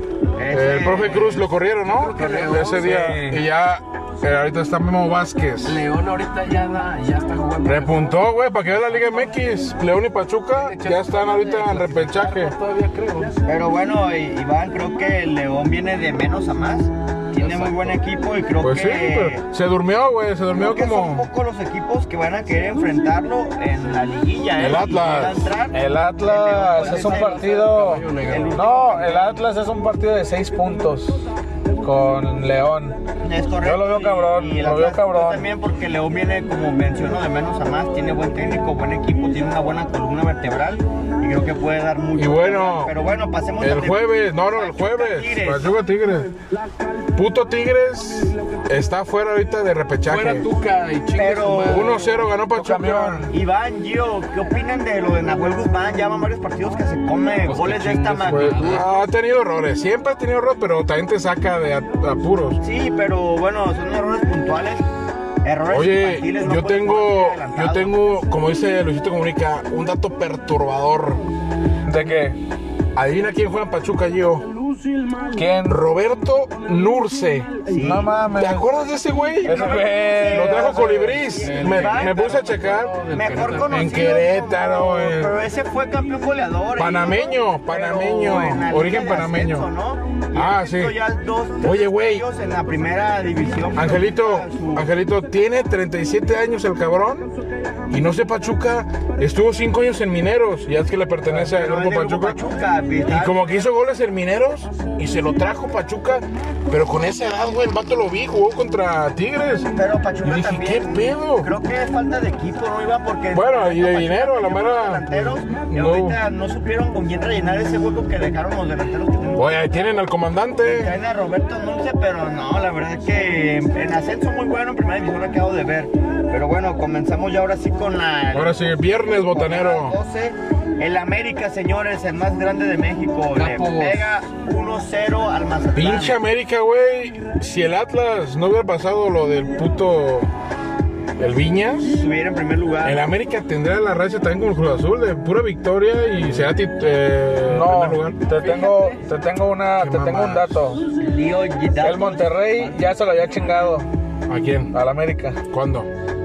Ese- Eh, El profe Cruz lo corrieron, ¿no? corrieron, Ese día. sí. Y ya, eh, ahorita está Memo Vázquez. León ahorita ya, da- ya está jugando. Repuntó, güey, para que vea la Liga MX. León y Pachuca ya están ahorita en repechaje. Todavía creo. Pero bueno, I- Iván, creo que el León viene de menos a más. Tiene muy Exacto. buen equipo y creo Pues sí, que. pero se durmió, güey, se durmió creo que son como. pocos los equipos que van a querer enfrentarlo en la liguilla. El ¿eh? Atlas. Y van a entrar. El Atlas es un partido. No, el Atlas es un partido de seis puntos con León. Es correcto. Yo lo veo cabrón, Y el lo veo Atlas cabrón. También porque León viene, como menciono, de menos a más. Tiene buen técnico, buen equipo, tiene una buena columna vertebral y creo que puede dar mucho. Y bueno, Pero bueno, pasemos El al de- jueves, no, no, el jueves. Tigres. Pachuca Tigres. Puto Tigres Está fuera ahorita de repechaje. Fuera Tuca y chingue Pero- su madre. 1-0 ganó Pachuca. campeón. Iván, Gio, ¿qué opinan de lo de Nahuel Guzmán? Ya van varios partidos que se come Pues goles que de esta chingue su Pues, magnitud. ha tenido errores, siempre ha tenido errores, pero también te saca de ap- apuros. Sí, pero bueno, son errores puntuales. Errores Oye, infantiles, no yo pueden tengo, jugar muy yo adelantados. tengo, como dice Luisito Comunica, un dato perturbador. ¿De qué? Adivina quién juega en Pachuca, Gio. ¿Quién? Roberto Nurce. No mames. ¿Te acuerdas de ese güey? Ese güey. Lo trajo Colibrís. El Me, Querétaro, me puse a checar. del Mejor Querétaro. conocido. En Querétaro, como- eh. Pero ese fue campeón goleador. ¿eh? Panameño, pero panameño, en la origen Liga de panameño. Ascenso, ¿no? Y Ah, ha visto sí. ya dos, tres Oye, güey. partidos En la primera división. Angelito, Su- Angelito, tiene 37 años el cabrón. Y no sé, Pachuca, estuvo 5 años en Mineros, ya es que le pertenece al pero grupo es del Grupo Pachuca. Pachuca, Y ¿verdad? como que hizo goles en Mineros y se lo trajo Pachuca, pero con esa edad, güey, el vato lo vi, jugó contra Tigres. Pero Pachuca Y dije, también. ¿qué pedo? Creo que es falta de equipo, ¿no, Iván? Porque. Bueno, y de Pachuca dinero, a la tenía mera- buenos delanteros, Y No. ahorita no supieron con quién rellenar ese hueco que dejaron los delanteros que tenemos. Oye, ahí tienen al comandante. Traen a Roberto Nunce, pero no, la verdad que en ascenso muy bueno, en primera división ha quedado de ver. Pero bueno, comenzamos ya ahora sí con la. Ahora sí, viernes botanero. 12. El América, señores, el más grande de México. Le Capos. pega 1-0 al Mazatlán. Pinche América, güey. Si el Atlas no hubiera pasado lo del puto. El Viñas. Estuviera en primer lugar. El América tendrá la racha también con el Cruz Azul de pura victoria y será tit- eh, No, primer lugar. te tengo, te tengo una, Qué te tengo un mamadas. dato. Lío Gidazo. El Monterrey ya se lo había chingado ¿A quién? al América ¿Cuándo?